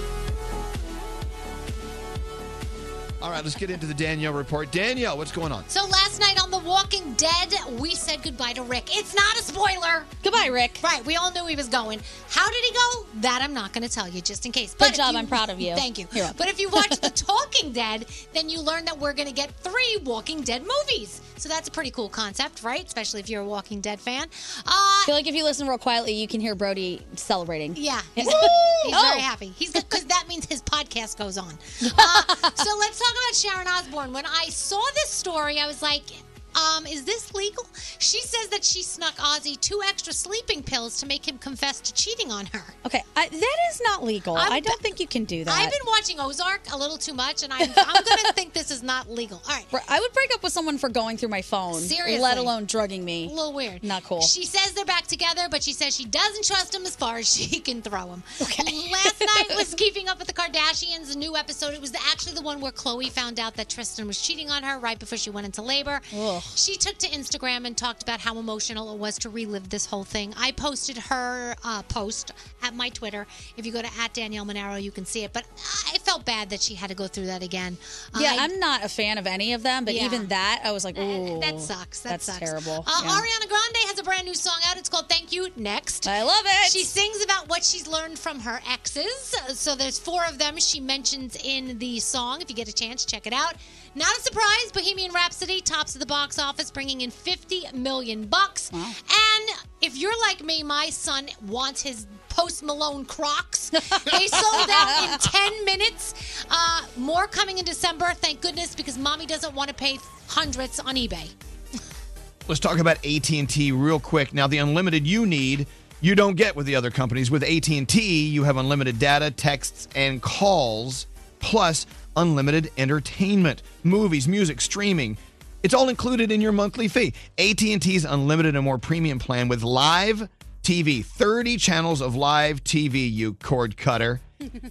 All right, let's get into the Danielle report. Danielle, what's going on? So last night on The Walking Dead, we said goodbye to Rick. It's not a spoiler. Goodbye, Rick. Right, we all knew he was going. How did he go? That I'm not going to tell you, just in case. But if job, I'm proud of you. Thank you. You're welcome. But if you watch The Talking Dead, then you learn that we're going to get three Walking Dead movies. So that's a pretty cool concept, right? Especially if you're a Walking Dead fan. I feel like if you listen real quietly, you can hear Brody celebrating. Yeah, he's, he's Oh. very happy. He's because that means his podcast goes on. Uh, so let's talk about Sharon Osbourne. When I saw this story, I was like, um, is this legal? She says that she snuck Ozzy two extra sleeping pills to make him confess to cheating on her. Okay, I, that is not legal. I'm, I do not think you can do that. I've been watching Ozark a little too much, and I'm, I'm going to think this is not legal. All right. I would break up with someone for going through my phone, Seriously. let alone drugging me. A little weird. Not cool. She says they're back together, but she says she doesn't trust him as far as she can throw him. Okay. Last night was Keeping Up with the Kardashians, a new episode. It was the, actually the one where Chloe found out that Tristan was cheating on her right before she went into labor. She took to Instagram and talked about how emotional it was to relive this whole thing. I posted her uh, post at my Twitter. If you go to at Danielle Monero, you can see it. But I felt bad that she had to go through that again. yeah, I- I'm not a fan of any of them, but Yeah. even that, I was like, ooh, that sucks. That that's sucks. terrible. Uh, Yeah. Ariana Grande has a brand new song out. It's called "Thank You." Next, I love it. She sings about what she's learned from her exes. So there's four of them she mentions in the song. If you get a chance, check it out. Not a surprise, Bohemian Rhapsody tops of the box office, bringing in 50 million bucks. And if you're like me, my son wants his Post Malone Crocs. They sold out in 10 minutes. Uh, more coming in December, thank goodness, because mommy doesn't want to pay hundreds on eBay. Let's talk about AT&T real quick. Now, the unlimited you need, you don't get with the other companies. With AT&T, you have unlimited data, texts, and calls, plus unlimited entertainment, movies, music, streaming. It's all included in your monthly fee. AT&T's unlimited and more premium plan with live TV, 30 channels of live TV, you cord cutter.